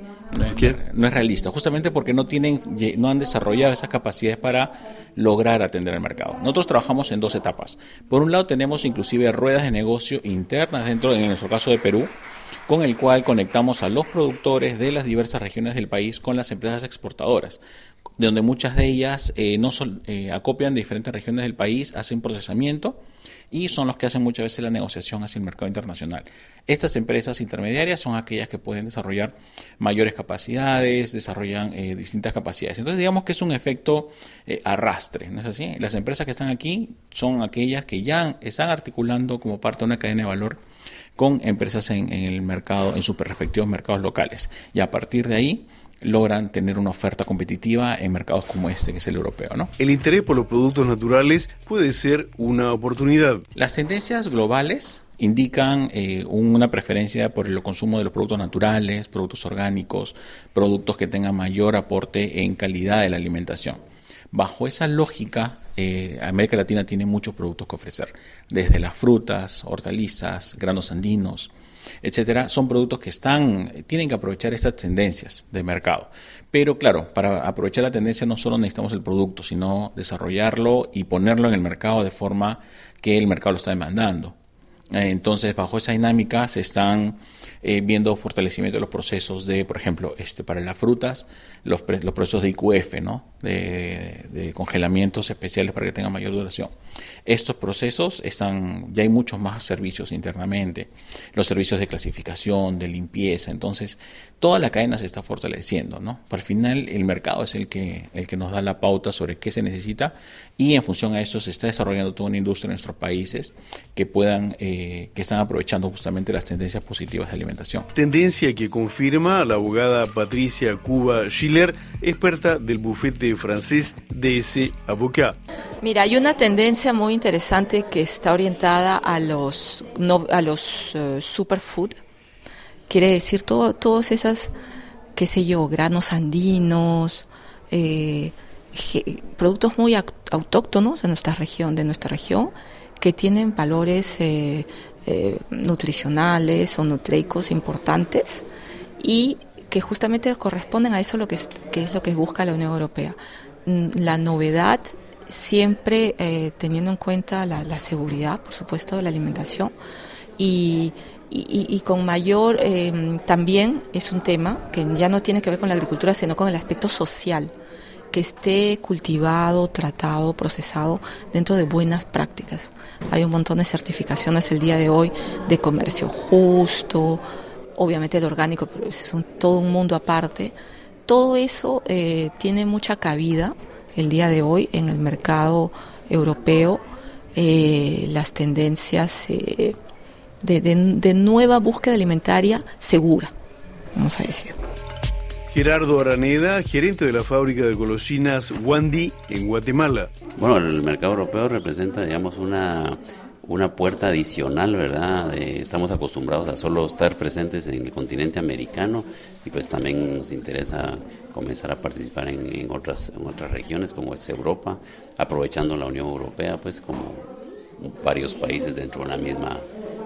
No es, no es, realista, justamente porque no tienen, no han desarrollado esas capacidades para lograr atender el mercado. Nosotros trabajamos en dos etapas. Por un lado tenemos inclusive ruedas de negocio internas dentro, en nuestro caso de Perú, con el cual conectamos a los productores de las diversas regiones del país con las empresas exportadoras, donde muchas de ellas eh, no son, eh, acopian de diferentes regiones del país, hacen procesamiento y son los que hacen muchas veces la negociación hacia el mercado internacional. Estas empresas intermediarias son aquellas que pueden desarrollar mayores capacidades, desarrollan eh, distintas capacidades. Entonces digamos que es un efecto arrastre, ¿no es así? Las empresas que están aquí son aquellas que ya están articulando como parte de una cadena de valor con empresas en, el mercado, en sus respectivos mercados locales. Y a partir de ahí logran tener una oferta competitiva en mercados como este, que es el europeo. ¿no? El interés por los productos naturales puede ser una oportunidad. Las tendencias globales indican eh, una preferencia por el consumo de los productos naturales, productos orgánicos, productos que tengan mayor aporte en calidad de la alimentación. Bajo esa lógica, eh, América Latina tiene muchos productos que ofrecer, desde las frutas, hortalizas, granos andinos, etcétera, son productos que están, tienen que aprovechar estas tendencias de mercado. Pero claro, para aprovechar la tendencia no solo necesitamos el producto, sino desarrollarlo y ponerlo en el mercado de forma que el mercado lo está demandando. Entonces, bajo esa dinámica se están eh, viendo fortalecimiento de los procesos de, por ejemplo, este para las frutas, los, los procesos de IQF, ¿no? De, congelamientos especiales para que tengan mayor duración. Estos procesos están, ya hay muchos más servicios internamente, los servicios de clasificación, de limpieza, entonces toda la cadena se está fortaleciendo, ¿no? Al final el mercado es el que, el que nos da la pauta sobre qué se necesita y en función a eso se está desarrollando toda una industria en nuestros países que puedan, eh, que están aprovechando justamente las tendencias positivas de alimentación. Tendencia que confirma la abogada Patricia Cuba Schiller, experta del bufete francés DS Avocat. Mira, hay una tendencia muy interesante que está orientada a los, a los uh, superfood Quiere decir todo, todos esas, qué sé yo, granos andinos, eh, productos muy autóctonos de nuestra región, de nuestra región, que tienen valores eh, eh, nutricionales o nutriicos importantes y que justamente corresponden a eso lo que es, lo que busca la Unión Europea. Mm, la novedad siempre teniendo en cuenta la, la, seguridad, por supuesto, de la alimentación y y, con mayor, em, también es un tema que ya no tiene que ver con la agricultura, sino con el aspecto social, que esté cultivado, tratado, procesado dentro de buenas prácticas. Hay un montón de certificaciones el día de hoy de comercio justo, obviamente el orgánico, pero es todo un mundo aparte. Todo eso eh, tiene mucha cabida el día de hoy en el mercado europeo. Eh, las tendencias eh, de, nueva búsqueda alimentaria segura, vamos a decir. Gerardo Araneda, gerente de la fábrica de golosinas Wandy en Guatemala. Bueno, el mercado europeo representa, digamos, una, una puerta adicional, ¿verdad? estamos acostumbrados a solo estar presentes en el continente americano y pues también nos interesa comenzar a participar en, otras, en otras regiones como es Europa, aprovechando la Unión Europea, pues como varios países dentro de una misma